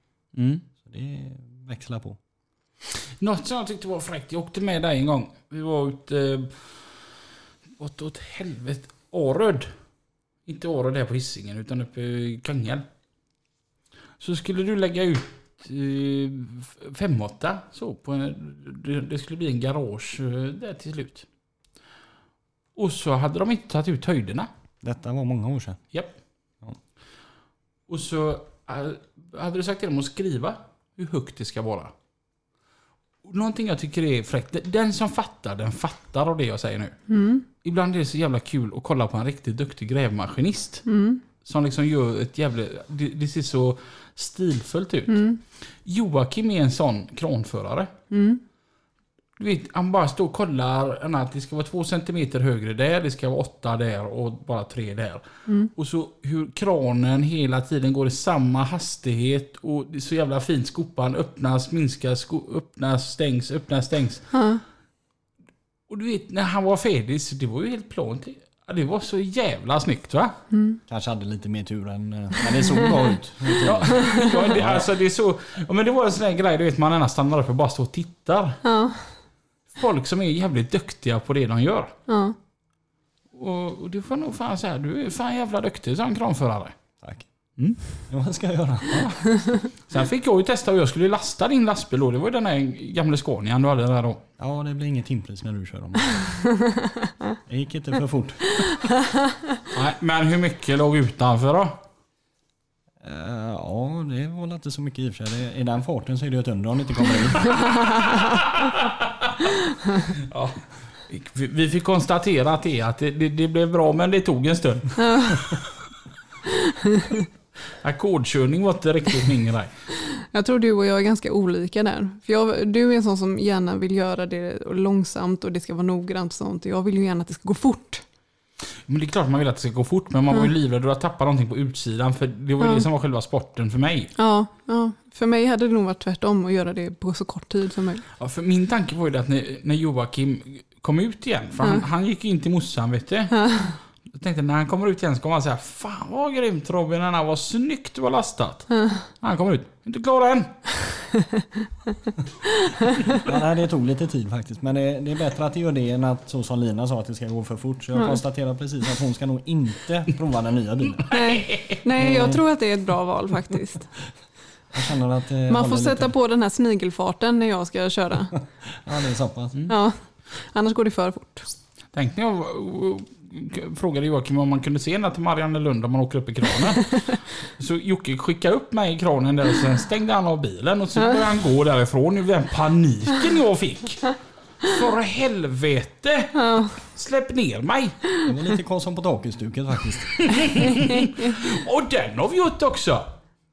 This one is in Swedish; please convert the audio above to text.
Mm. Så det växlar på. Något som jag tyckte var fräckt. Jag åkte med dig en gång. Vi var ute... Eh, åt, åt helvete. Aröd. Inte Aröd här på Hisingen utan uppe i Kungälv. Så skulle du lägga ut eh, 5-8 så på en, det, det skulle bli en garage eh, där till slut. Och så hade de inte tagit ut höjderna. Detta var många år sedan. Japp. Ja. Och så eh, hade du sagt till dem att skriva hur högt det ska vara. Någonting jag tycker är fräckt. Den som fattar, den fattar av det jag säger nu. Mm. Ibland är det så jävla kul att kolla på en riktigt duktig grävmaskinist. Mm. Som liksom gör ett jävla... Det, det ser så stilfullt ut. Mm. Joakim är en sån kranförare. Mm. Du vet, han bara står och kollar att det ska vara två centimeter högre där, det ska vara åtta där och bara tre där. Mm. Och så hur kranen hela tiden går i samma hastighet och det är så jävla fint. Skopan öppnas, minskas, sko- öppnas, stängs, öppnas, stängs. Ja. Och du vet, när han var färdig så det var ju helt plant. Det var så jävla snyggt va? Kanske hade lite mer tur än... eh, Men det såg bra ut. Ja, det, alltså det är så... Men det var en sån här grej, du vet man gärna stannar upp och bara står och tittar. Ja. Folk som är jävligt duktiga på det de gör. Ja. Och, och du får nog fan säga, du är fan jävla duktig som kranförare. Tack. Mm. Ja, vad ska jag göra? Sen fick jag ju testa och jag skulle lasta din lastbil då. Det var ju den här gamla Scanian du hade där då. Ja, det blir inget timpris när du kör dem. Det gick inte för fort. Nej, men hur mycket låg utanför då? Eh, ja, det var väl inte så mycket i och för sig. Det- I den farten så är det ju ett under om det inte kommer in. Ja. Vi, vi fick konstatera att det, att det, det, det blev bra men det tog en stund. Ackordkörning var inte riktigt min grej. Jag tror du och jag är ganska olika där. För jag, du är en sån som gärna vill göra det långsamt och det ska vara noggrant och sånt. Jag vill ju gärna att det ska gå fort. Men det är klart man vill att det ska gå fort men man var ju livrädd att tappa någonting på utsidan för det var ju det som var själva sporten för mig. Ja, ja, för mig hade det nog varit tvärtom att göra det på så kort tid som möjligt. Ja, för min tanke var ju att när, när Joakim kom ut igen, för han, han gick in till morsan vet du. Jag tänkte när han kommer ut igen så kommer han säga Fan vad grymt Robin, här var snyggt du har lastat. Han kommer ut, inte klar än. Ja, nej, det tog lite tid faktiskt. Men det, det är bättre att det gör det än att så som Lina sa att det ska gå för fort. Så jag konstaterar precis att hon ska nog inte prova den nya bilen. Nej, nej jag tror att det är ett bra val faktiskt. Jag känner att det Man får sätta lite. på den här snigelfarten när jag ska köra. Ja, det är så pass. Ja, annars går det för fort. Tänk när jag frågade Joakim om man kunde se den till Marianne Lund om man åker upp i kranen. så Jocke skickade upp mig i kranen där och sen stängde han av bilen och så började han gå därifrån. Nu den paniken jag fick. För helvete! Släpp ner mig! Det var lite Karlsson på taket-stuket faktiskt. Och den har vi gjort också!